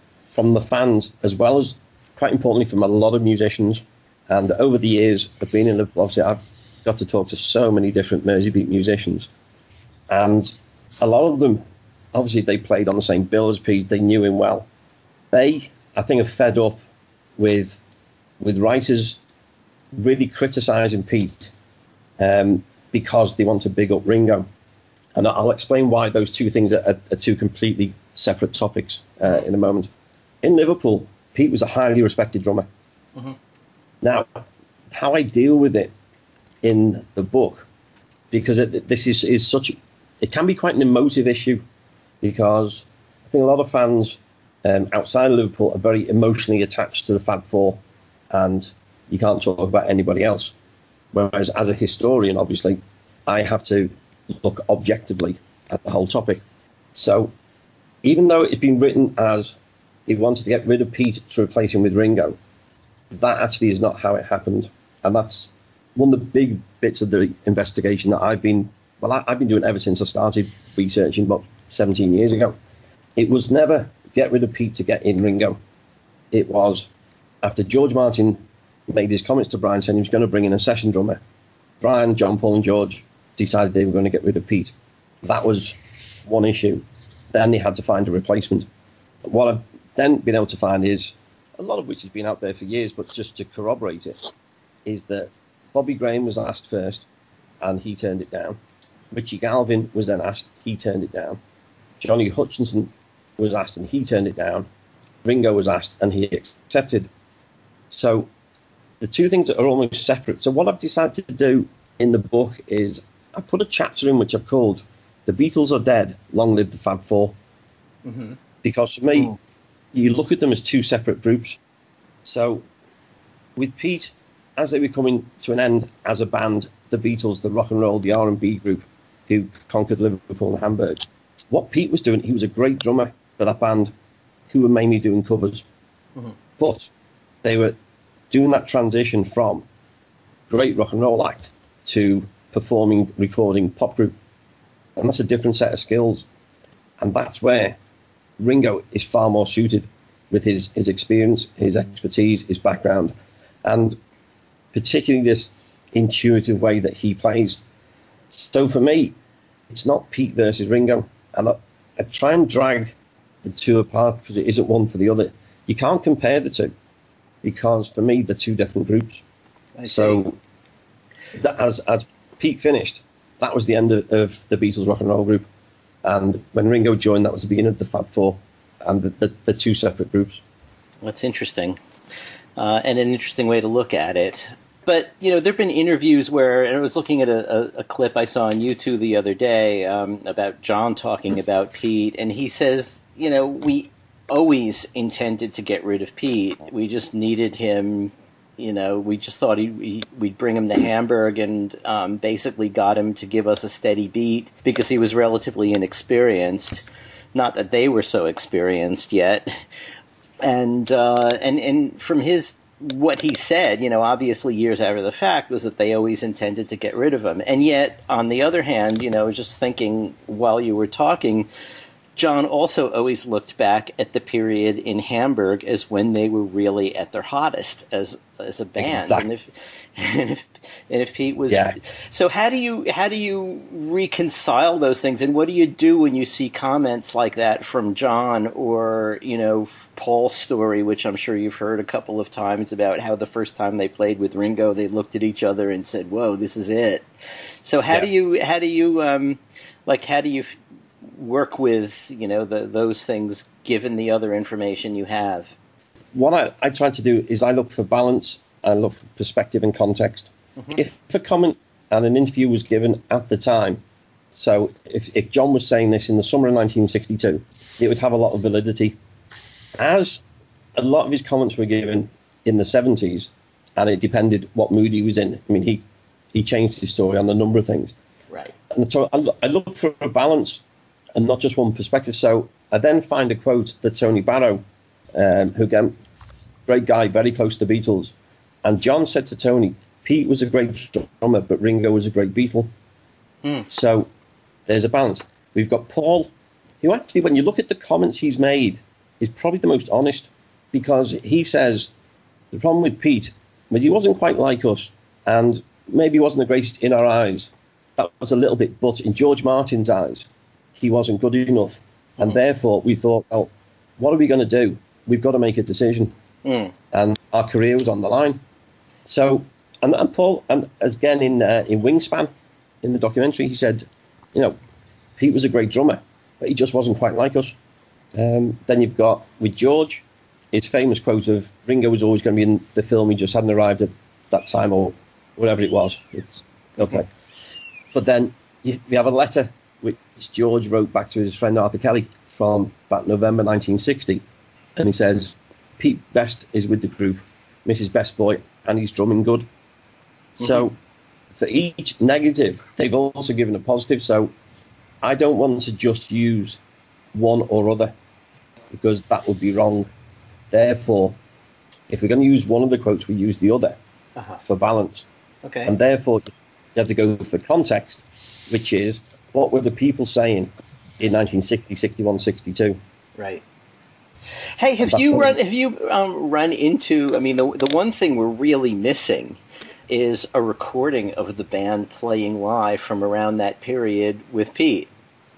from the fans, as well as quite importantly from a lot of musicians. And over the years of being in Liverpool, obviously I've got to talk to so many different Merseybeat musicians. And a lot of them, obviously, they played on the same bill as Pete, they knew him well they, I think, are fed up with with writers really criticising Pete um, because they want to big up Ringo, and I'll explain why those two things are, are, two completely separate topics uh, in a moment. In Liverpool, Pete was a highly respected drummer. Now, how I deal with it in the book, because it, this is, is such, it can be quite an emotive issue, because I think a lot of fans um, outside of Liverpool are very emotionally attached to the Fab Four, and you can't talk about anybody else. Whereas, as a historian, obviously, I have to look objectively at the whole topic. So, even though it's been written as he wanted to get rid of Pete to replace him with Ringo, that actually is not how it happened, and that's one of the big bits of the investigation that I've been well, I, I've been doing ever since I started researching about 17 years ago. It was never get rid of Pete to get in Ringo. It was after George Martin made his comments to Brian saying he was going to bring in a session drummer. Brian, John Paul, and George decided they were going to get rid of Pete. That was one issue. Then they had to find a replacement. What I've then been able to find is a lot of which has been out there for years, but just to corroborate it, is that Bobby Graham was asked first, and he turned it down. Richie Galvin was then asked, he turned it down. Johnny Hutchinson was asked, and he turned it down. Ringo was asked, and he accepted. So the two things that are almost separate. So what I've decided to do in the book is I put a chapter in which I've called "The Beatles Are Dead, Long Live the Fab 4 mm-hmm. Because for me, oh. you look at them as two separate groups. So with Pete, as they were coming to an end as a band, the Beatles, the rock and roll, the R and B group who conquered Liverpool and Hamburg. What Pete was doing, he was a great drummer for that band, who were mainly doing covers. Mm-hmm. But they were doing that transition from great rock and roll act to performing, recording pop group, and that's a different set of skills. And that's where Ringo is far more suited with his, his experience, his expertise, his background, and particularly this intuitive way that he plays. So for me, it's not Pete versus Ringo, and I, I try and drag the two apart because it isn't one for the other. You can't compare the two because for me they're two different groups. So that, as as Pete finished, that was the end of, of the Beatles rock and roll group, and when Ringo joined, that was the beginning of the Fab Four, and the, the, the two separate groups. That's interesting, uh, and an interesting way to look at it. But you know, there've been interviews where, and I was looking at a, a, a clip I saw on YouTube the other day um, about John talking about Pete, and he says, you know, we always intended to get rid of Pete. We just needed him. You know, we just thought he, he, we'd bring him to Hamburg and um, basically got him to give us a steady beat because he was relatively inexperienced. Not that they were so experienced yet and uh, and and from his what he said, you know, obviously years after the fact, was that they always intended to get rid of him. And yet, on the other hand, you know, just thinking while you were talking, John also always looked back at the period in Hamburg as when they were really at their hottest as as a band. Exactly. And if and if and if Pete was Yeah. so how do you how do you reconcile those things and what do you do when you see comments like that from John or you know Paul's story which I'm sure you've heard a couple of times about how the first time they played with Ringo they looked at each other and said whoa this is it so how Yeah. do you how do you um like how do you work with you know the, those things given the other information you have what I, I try to do is I look for balance, I look for perspective and context. Mm-hmm. If a comment and an interview was given at the time, so if, if John was saying this in the summer of 1962, it would have a lot of validity. As a lot of his comments were given in the 70s, and it depended what mood he was in. I mean, he, he changed his story on a number of things. right And so I, I look for a balance and not just one perspective. So I then find a quote that Tony Barrow, um, who again, great guy, very close to the Beatles, and John said to Tony, Pete was a great drummer, but Ringo was a great Beatle. Hmm. So there's a balance. We've got Paul, who actually, when you look at the comments he's made, is probably the most honest because he says the problem with Pete was he wasn't quite like us, and maybe wasn't the greatest in our eyes. That was a little bit, but in George Martin's eyes, he wasn't good enough, and therefore we thought, well, what are we going to do? We've got to make a decision, Mm. and our career was on the line. So, and, and Paul, and as again in uh, in Wingspan, in the documentary, he said, you know, Pete was a great drummer, but he just wasn't quite like us. Um, then you've got with George, his famous quote of Ringo was always going to be in the film. He just hadn't arrived at that time or whatever it was. It's okay. But then you, we have a letter which George wrote back to his friend Arthur Kelly from about November 1960, and he says, "Pete Best is with the group, Mrs. Best Boy, and he's drumming good." So for each negative, they've also given a positive. So I don't want to just use one or other because that would be wrong. Therefore, if we're going to use one of the quotes, we use the other Uh-huh. for balance. okay And therefore, you have to go for context, which is what were the people saying in 1960, 61, 62? Right. Hey, have you run have you um, run into? I mean, the the one thing we're really missing is a recording of the band playing live from around that period with Pete.